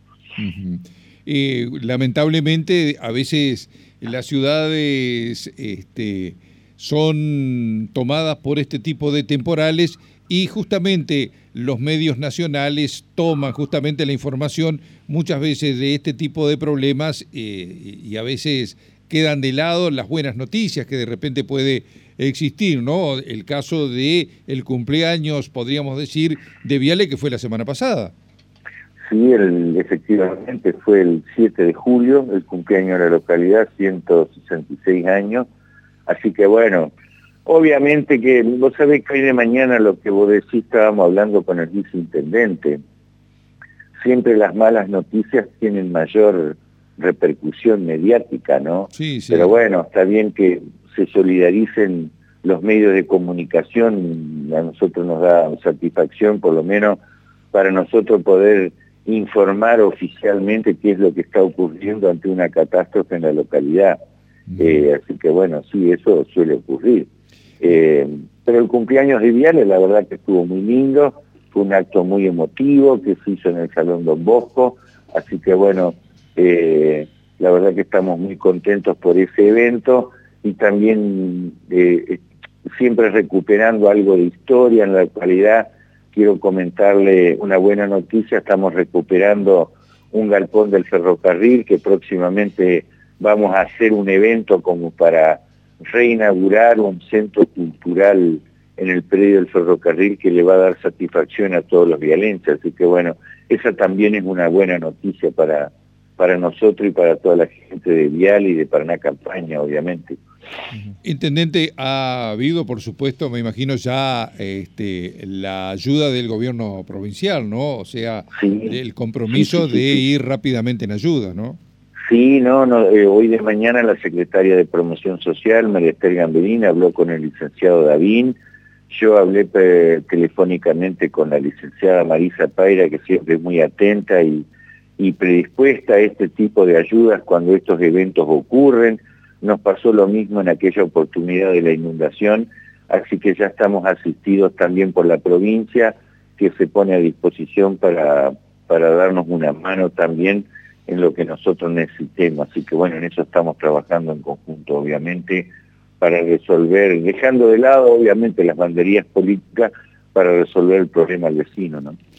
lamentablemente a veces las ciudades este, son tomadas por este tipo de temporales y justamente los medios nacionales toman justamente la información muchas veces de este tipo de problemas eh, y a veces quedan de lado las buenas noticias que de repente puede existir, ¿no? El caso de el cumpleaños, podríamos decir, de Viale que fue la semana pasada. Sí, efectivamente fue el 7 de julio, el cumpleaños de la localidad, 166 años, Así que bueno, obviamente que vos sabés que hoy de mañana lo que vos decís estábamos hablando con el viceintendente. siempre las malas noticias tienen mayor repercusión mediática, ¿no? Sí, sí. Pero bueno, está bien que se solidaricen los medios de comunicación, a nosotros nos da satisfacción, por lo menos para nosotros poder informar oficialmente qué es lo que está ocurriendo ante una catástrofe en la localidad. Eh, así que bueno, sí, eso suele ocurrir. Eh, pero el cumpleaños de Viale la verdad que estuvo muy lindo, fue un acto muy emotivo que se hizo en el Salón Don Bosco, así que bueno, eh, la verdad que estamos muy contentos por ese evento y también siempre recuperando algo de historia en la actualidad. Quiero comentarle una buena noticia, estamos recuperando un galpón del ferrocarril que próximamente vamos a hacer un evento como para reinaugurar un centro cultural en el predio del ferrocarril que le va a dar satisfacción a todos los vialenses. Así que bueno, esa también es una buena noticia para, para nosotros y para toda la gente de Vial y de Paraná Campaña, obviamente. Intendente, ha habido, por supuesto, me imagino ya este, la ayuda del gobierno provincial, ¿no? O sea, el compromiso de ir rápidamente en ayuda, ¿no? Sí, no, no eh, hoy de mañana la secretaria de Promoción Social, María Esther Gambellín, habló con el licenciado Davín, yo hablé telefónicamente con la licenciada Marisa Paira, que siempre es muy atenta y, y predispuesta a este tipo de ayudas cuando estos eventos ocurren, nos pasó lo mismo en aquella oportunidad de la inundación, así que ya estamos asistidos también por la provincia que se pone a disposición para, para darnos una mano también en lo que nosotros necesitemos. Así que bueno, en eso estamos trabajando en conjunto, obviamente, para resolver, dejando de lado obviamente las banderías políticas, para resolver el problema al vecino. ¿no?